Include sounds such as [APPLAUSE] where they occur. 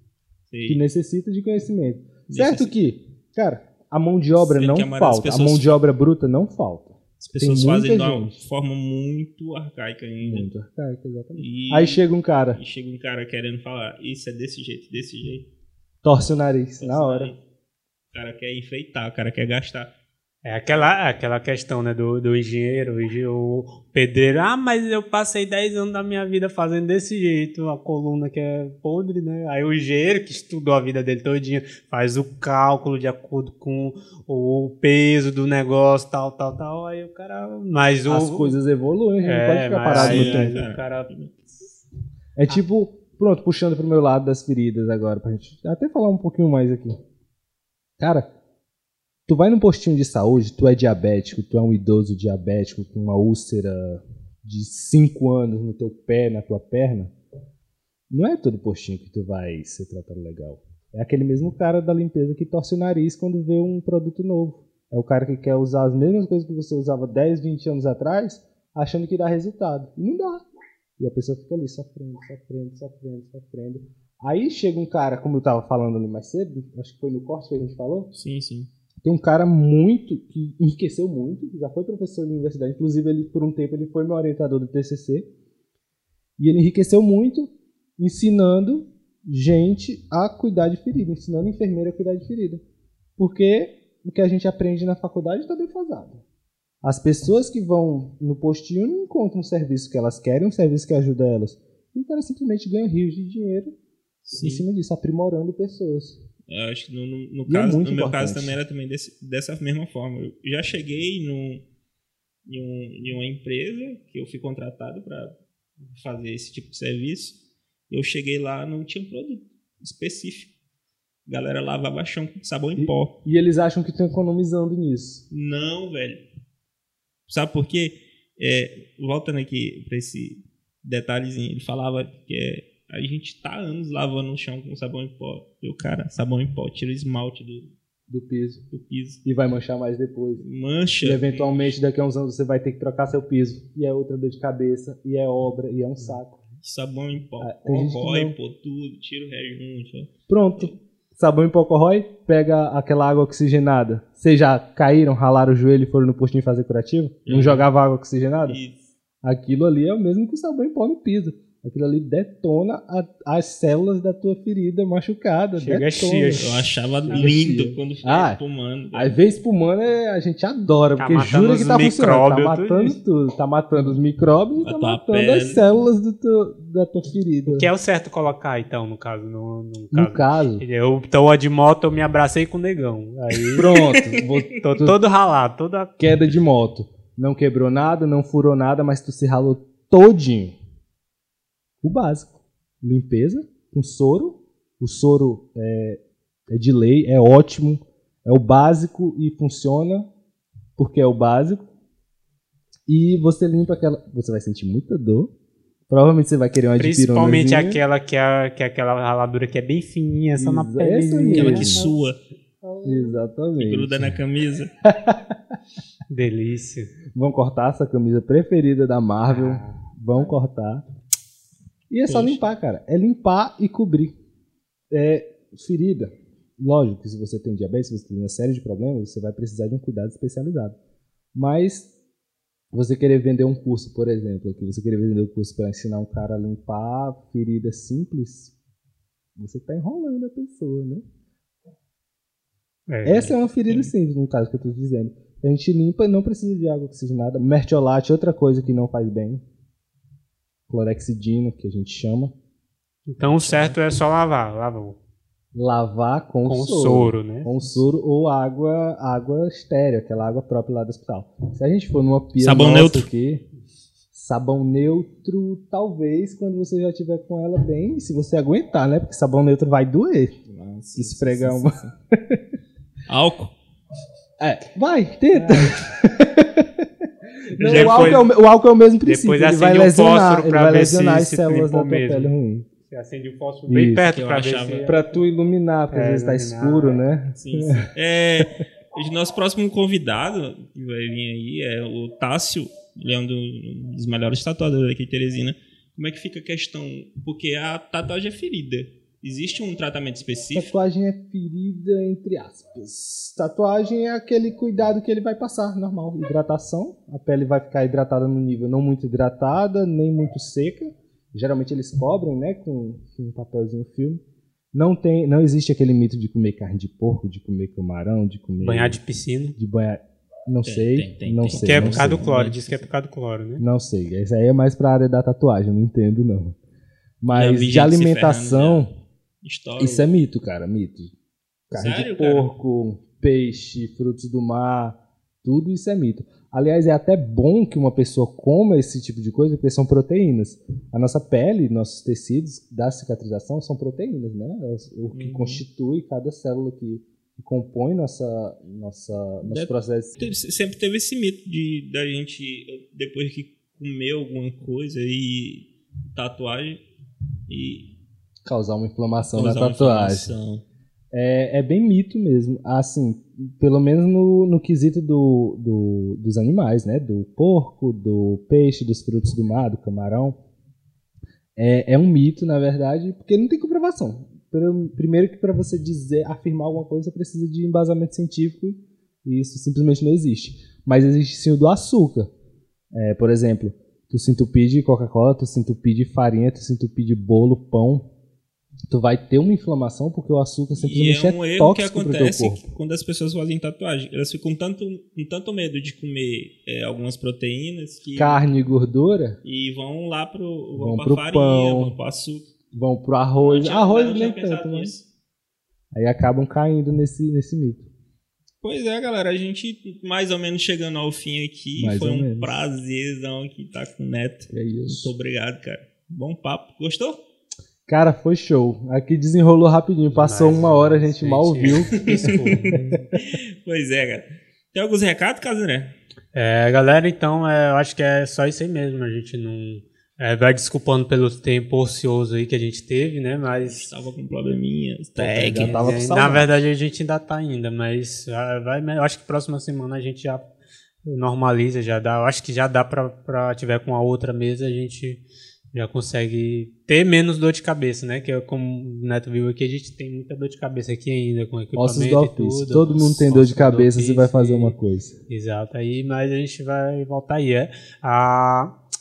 Você- que necessita de conhecimento. Necessita. Certo que, cara, a mão de obra Sendo não que a maioria das falta. A pessoas- mão de obra bruta não falta. As pessoas tem muita fazem de uma gente. forma muito arcaica ainda. Muito arcaico, É, exatamente. E- Aí chega um cara, E chega um cara querendo falar, isso é desse jeito, desse jeito. torce o nariz na hora. assim, né? O cara quer enfeitar, o cara quer gastar. É aquela, aquela questão, né? Do, do engenheiro, o engen- o pedreiro. Ah, mas eu passei 10 anos da minha vida fazendo desse jeito, a coluna que é podre, né? Aí o engenheiro que estudou a vida dele todinha faz o cálculo de acordo com o peso do negócio, tal, tal, tal. Aí o cara. Mas o. As coisas evoluem, a gente não pode É, ficar mas parado no aí, aí, tempo. o cara É tipo, pronto, puxando pro meu lado das feridas agora, pra gente até falar um pouquinho mais aqui. Cara, tu vai num postinho de saúde, tu é diabético, tu é um idoso diabético com uma úlcera de 5 anos no teu pé, na tua perna. Não é todo postinho que tu vai ser tratado legal. É aquele mesmo cara da limpeza que torce o nariz quando vê um produto novo. É o cara que quer usar as mesmas coisas que você usava 10, 20 anos atrás, achando que dá resultado. E não dá. E a pessoa fica ali sofrendo, sofrendo, sofrendo, sofrendo. Aí chega um cara, como eu tava falando ali mais cedo, acho que foi no corte que a gente falou, Sim, sim. tem um cara muito, que enriqueceu muito, já foi professor de universidade, inclusive ele, por um tempo ele foi meu orientador do TCC, e ele enriqueceu muito ensinando gente a cuidar de ferida, ensinando enfermeira a cuidar de ferida. Porque o que a gente aprende na faculdade está defasado. As pessoas que vão no postinho não encontram um serviço que elas querem, um serviço que ajuda elas. E o cara simplesmente ganha rios de dinheiro em sim. cima disso, aprimorando pessoas. Eu acho que no, no- no E é caso, muito no meu caso importante. também era também desse- dessa mesma forma. Eu já cheguei num, em, um- em uma empresa que eu fui contratado para fazer esse tipo de serviço. Eu cheguei lá, não tinha um produto específico. A galera lava baixão com sabão em E- pó. E eles acham que estão economizando nisso. Não, velho. Sabe por quê? É, voltando aqui pra esse detalhezinho, ele falava que é, a gente tá há anos lavando o chão com sabão em pó. E o cara, sabão em pó, tira o esmalte do, Do piso. do piso. E vai manchar mais depois. Mancha. E eventualmente, daqui a uns anos, você vai ter que trocar seu piso. E é outra dor de cabeça, e é obra, e é um saco. Sabão em pó. Ah, tem gente que Corrói, não. pô, tudo. Tira o rejunte. Pronto. Sabão em pó corrói, pega aquela água oxigenada. Vocês já caíram, ralaram o joelho e foram no postinho fazer curativo? Não Uhum. jogava água ó. oxigenada? E Aquilo ali é o mesmo que o sabão em pó no piso. Aquilo ali detona a- as células da tua ferida machucada. Chega detona. cheio. Eu achava Chega lindo cheio. quando ficava né? Ah, espumando. Às vezes espumando é- a gente adora, Tá porque matando jura os que tá funcionando. Tá micróbios, tudo matando tudo, Tá matando os micróbios e A tá tua matando as pele. células do teu- da tua ferida. Que é o certo colocar, então, no caso. No, no No caso. caso. Eu tô de moto, Então, eu me abracei com o negão. Aí [LAUGHS] Pronto, vou- tô tu- é todo ralado, toda. queda de moto. Não quebrou nada, não furou nada, mas tu se ralou todinho. O básico. Limpeza, um soro. O soro é, é de lei, é ótimo. É o básico e funciona porque é o básico. E você limpa aquela... Você vai sentir muita dor. Provavelmente você vai querer uma Principalmente dipironazinha. aquela que é, que é aquela raladura que é bem fininha, só na Isso, pele. essa aí. Aquela que sua, que Exatamente. gruda na camisa. Delícia. Vão cortar essa camisa preferida da Marvel. Vão cortar. E é só Poxa. limpar, cara. É limpar e cobrir. É ferida. Lógico que se você tem diabetes, se você tem uma série de problemas, você vai precisar de um cuidado especializado. Mas você querer vender um curso, por exemplo, que você querer vender um curso para ensinar um cara a limpar ferida simples, você tá enrolando a pessoa, né? É. Essa é uma ferida simples, no caso que eu tô dizendo. A gente limpa e não precisa de água oxigenada. Mertiolate, outra coisa que não faz bem. Clorexidina, que a gente chama. Então o certo é só lavar, lavar Lavar com, com soro. soro, né? Com soro ou água, água estéreo, aquela água própria lá do hospital. Se a gente for numa pia Sabão nossa neutro. aqui, sabão neutro, talvez quando você já tiver com ela bem, se você aguentar, né? Porque sabão neutro vai doer. Se esfregar uma. Álcool. É, vai, tenta. Não, Depois- o, álcool é o, me- o álcool é o mesmo depois princípio. Ele vai acende um lesionar, fósforo ele pra vai ver lesionar se- as se células da tua limpou mesmo. pele ruim. Você acende o fósforo bem Isso, que perto eu pra ver achava. se... Pra tu iluminar, porque É, às vezes tá iluminar, escuro, né? Sim, sim. É, o nosso próximo convidado que vai vir aí é o Tássio, ele é um do- um dos melhores tatuadores aqui de Teresina. Como é que fica a questão? Porque a tatuagem é ferida. Existe um tratamento específico? Tatuagem é ferida, entre aspas. Tatuagem é aquele cuidado que ele vai passar, normal. Hidratação. A pele vai ficar hidratada no nível não muito hidratada, nem muito seca. Geralmente eles cobrem, né, com, com um papelzinho filme. Não, tem, não existe aquele mito de comer carne de porco, de comer camarão, de comer. Banhar de piscina. de banhar. Não Tem, sei. tem, tem, não tem. sei. Que é não por causa sei. do cloro, diz que é por causa do cloro, né? Não sei. Isso aí é mais pra área da tatuagem, não entendo, não. Já vi Mas gente se de alimentação, né? História. isso é mito, cara. Mito. Carne Sério, de cara? porco, peixe, frutos do mar, tudo isso é mito. Aliás, é até bom que uma pessoa coma esse tipo de coisa, porque são proteínas. A nossa pele, nossos tecidos da cicatrização são proteínas, né? É O que Uhum. constitui cada célula que, que compõe nossa, nossa, nosso Deve- processo. Teve- sempre teve esse mito de da gente depois que comer alguma coisa e tatuagem e causar uma inflamação causar na uma tatuagem. inflamação. É, é bem mito mesmo. Assim, pelo menos no, no quesito do, do- dos animais, né? Do porco, do peixe, dos frutos do mar, do camarão. É, é um mito, na verdade, porque não tem comprovação. Pelo- Primeiro que para você dizer, afirmar alguma coisa, você precisa de embasamento científico e isso simplesmente não existe. Mas existe sim o do açúcar. É, por exemplo, tu se entupir de Coca-Cola, tu se entupir de farinha, tu se entupir de bolo, pão. Tu vai ter uma inflamação porque o açúcar E simplesmente é um é erro que tóxico pro teu acontece corpo. quando as pessoas fazem tatuagem. Elas ficam tanto, com tanto medo de comer é, algumas proteínas que Carne e gordura e vão lá pro vão, Vão pra pro farinha, pão. vão pro açúcar. vão pro Eu arroz. tinha- eu arroz tinha nem pensado tanto, mas nisso. aí acabam caindo nesse, nesse mito. Pois é, galera, a gente mais ou menos chegando ao fim aqui. Mais Foi ou um menos. prazerzão aqui estar com o Neto. É Muito isso. obrigado, cara. Bom papo. Gostou? Cara, foi show. Aqui desenrolou rapidinho. Passou Mas, uma hora, a gente, gente, é. mal [LAUGHS] ouviu. Pois é, cara. Tem alguns recados, Casandré? É, galera, então é, eu acho que é só isso aí mesmo. A gente não. é, vai desculpando pelo tempo ocioso aí que a gente teve, né? Mas. Estava com probleminhas, tag. já tava com é, na saudade. verdade, a gente ainda tá ainda, mas ah, vai, eu acho que próxima semana a gente já normaliza, já dá. Eu acho que já dá pra, pra tiver com a outra mesa, a gente já consegue ter menos dor de cabeça, né? Que é como o Neto viu aqui, a gente tem muita dor de cabeça aqui ainda com equipamento Ossos do e tudo. ofício. Todo mundo tem dor de Ossos do cabeça se vai ofício fazer e- uma coisa. Exato, aí, mas a gente vai voltar aí. É. Ah,